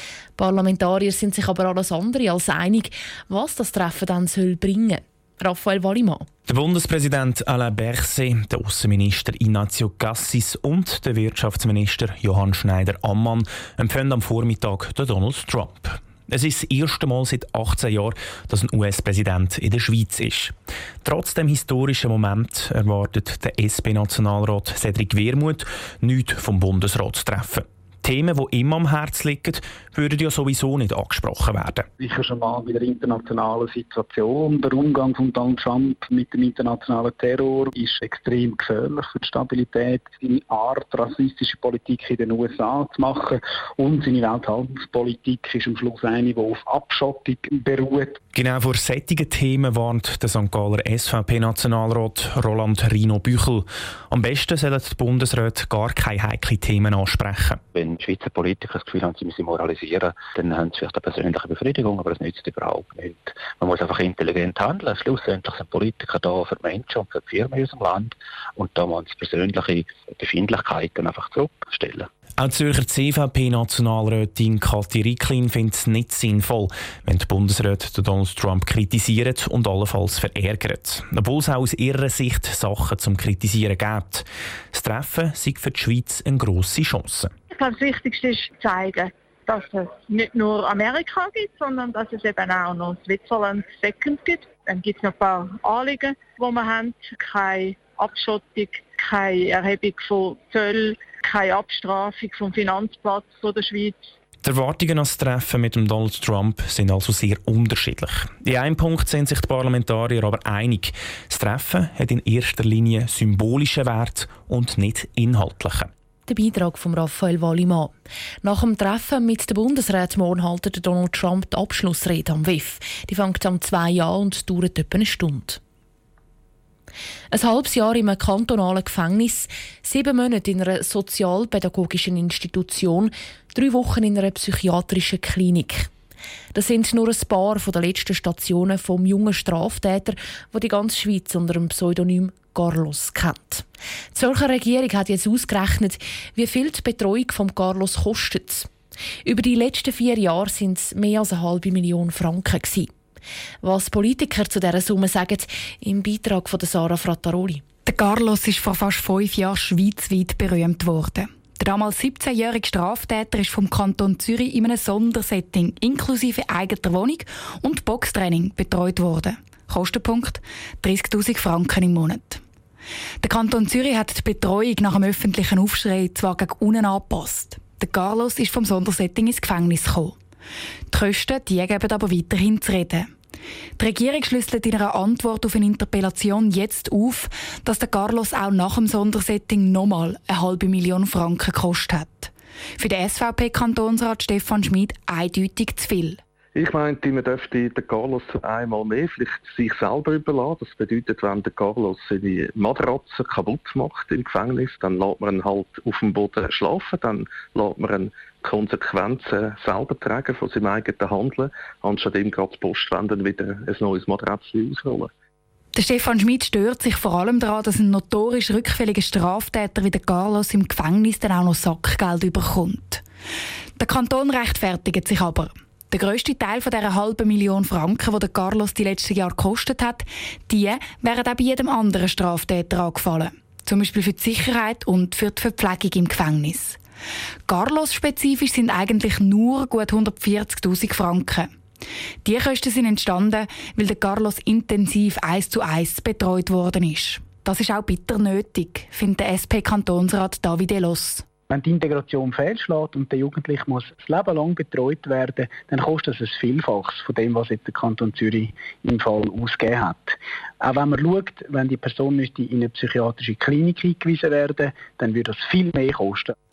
Parlamentarier sind sich aber alles andere als einig, was das Treffen dann soll bringen Raphael Wallimann. Der Bundespräsident Alain Berset, der Außenminister Ignazio Cassis und der Wirtschaftsminister Johann Schneider-Ammann empfehlen am Vormittag Donald Trump. Es ist das erste Mal seit 18 Jahren, dass ein US-Präsident in der Schweiz ist. Trotz dem historischen Moment erwartet der SP-Nationalrat Cedric Wermuth nichts vom Bundesratstreffen. Themen, die ihm am Herzen liegen, würden ja sowieso nicht angesprochen werden. Sicher schon mal bei der internationalen Situation. Der Umgang von Donald Trump mit dem internationalen Terror ist extrem gefährlich für die Stabilität. Seine Art, rassistische Politik in den USA zu machen und seine Welthandelspolitik ist am Schluss eine, die auf Abschottung beruht. Genau vor sättigen Themen warnt der St. Galler SVP-Nationalrat Roland Rino Büchel. Am besten sollen die Bundesräte gar keine heiklen Themen ansprechen. Wenn die Schweizer Politiker das Gefühl haben, sie müssen moralisieren, dann haben sie vielleicht eine persönliche Befriedigung, aber das nützt überhaupt nicht. Man muss einfach intelligent handeln. Schlussendlich sind Politiker da für Menschen und für die Firmen in unserem Land und da muss sie persönliche Befindlichkeiten einfach zurückstellen. Auch die Zürcher CVP-Nationalrätin Kathi Ricklin findet es nicht sinnvoll, wenn die Bundesräte Donald Trump kritisieren und allenfalls verärgern. Obwohl es auch aus ihrer Sicht Sachen zum Kritisieren gibt. Das Treffen sei für die Schweiz eine grosse Chance. Ich glaube, das Wichtigste ist zeigen, dass es nicht nur Amerika gibt, sondern dass es eben auch noch Switzerland Second gibt. Dann gibt es noch ein paar Anliegen, die wir haben. Keine Abschottung, keine Erhebung von Zöllen, keine Abstrafung vom Finanzplatz der Schweiz. Die Erwartungen an das Treffen mit dem Donald Trump sind also sehr unterschiedlich. In einem Punkt sind sich die Parlamentarier aber einig. Das Treffen hat in erster Linie symbolischen Wert und nicht inhaltlichen. Der Beitrag von Raphael Wallimann. Nach dem Treffen mit der Bundesrat morgen haltet Donald Trump die Abschlussrede am WIF. Die fängt am zwei an und dauert etwa eine Stunde. Ein halbes Jahr einem kantonalen Gefängnis, sieben Monate in einer sozialpädagogischen Institution, drei Wochen in einer psychiatrischen Klinik. Das sind nur ein paar der letzten Stationen vom jungen Straftäter, wo die ganze Schweiz unter dem Pseudonym Carlos kennt. Die Zürcher Regierung hat jetzt ausgerechnet, wie viel die Betreuung von Carlos kostet. Über die letzten vier Jahre sind es mehr als eine halbe Million Franken. Gewesen. Was Politiker zu dieser Summe sagen, im Beitrag von Sarah Frattaroli. Der Carlos ist vor fast fünf Jahren schweizweit berühmt worden. Der damals 17-jährige Straftäter ist vom Kanton Zürich in einem Sondersetting inklusive eigener Wohnung und Boxtraining betreut worden. Kostenpunkt 30.000 Franken im Monat. Der Kanton Zürich hat die Betreuung nach dem öffentlichen Aufschrei zwar gegen unten angepasst. Der Carlos ist vom Sondersetting ins Gefängnis gekommen. Die Kosten die geben aber weiterhin zu reden. Die Regierung schlüsselt in ihrer Antwort auf eine Interpellation jetzt auf, dass der Carlos auch nach dem Sondersetting nochmal eine halbe Million Franken gekostet hat. Für den SVP-Kantonsrat Stefan Schmid eindeutig zu viel. Ich meinte, man dürfte den Carlos einmal mehr vielleicht sich selber überlassen. Das bedeutet, wenn der Carlos seine Matratze kaputt macht im Gefängnis, dann lässt man ihn halt auf dem Boden schlafen, dann lässt man ihn Konsequenzen selber tragen von seinem eigenen Handeln, anstatt ihm gerade Post wenden wieder ein neues Matratze ausrollen. Der Stefan Schmidt stört sich vor allem daran, dass ein notorisch rückfälliger Straftäter wie der Carlos im Gefängnis dann auch noch Sackgeld überkommt. Der Kanton rechtfertigt sich aber. Der grösste Teil von dieser halben Million Franken, die der Carlos die letzten Jahre gekostet hat, die wären auch bei jedem anderen Straftäter angefallen. Zum Beispiel für die Sicherheit und für die Verpflegung im Gefängnis. Carlos-spezifisch sind eigentlich nur gut 140.000 Franken. Die Kosten sind entstanden, weil der Carlos intensiv eins zu eins betreut worden ist. Das ist auch bitter nötig, findet der SP-Kantonsrat David Elos. Wenn die Integration fehlschlägt und der Jugendliche muss das Leben lang betreut werden, dann kostet das ein Vielfaches von dem, was jetzt der Kanton Zürich im Fall ausgegeben hat. Auch wenn man schaut, wenn die Person in eine psychiatrische Klinik eingewiesen werden, dann würde das viel mehr kosten.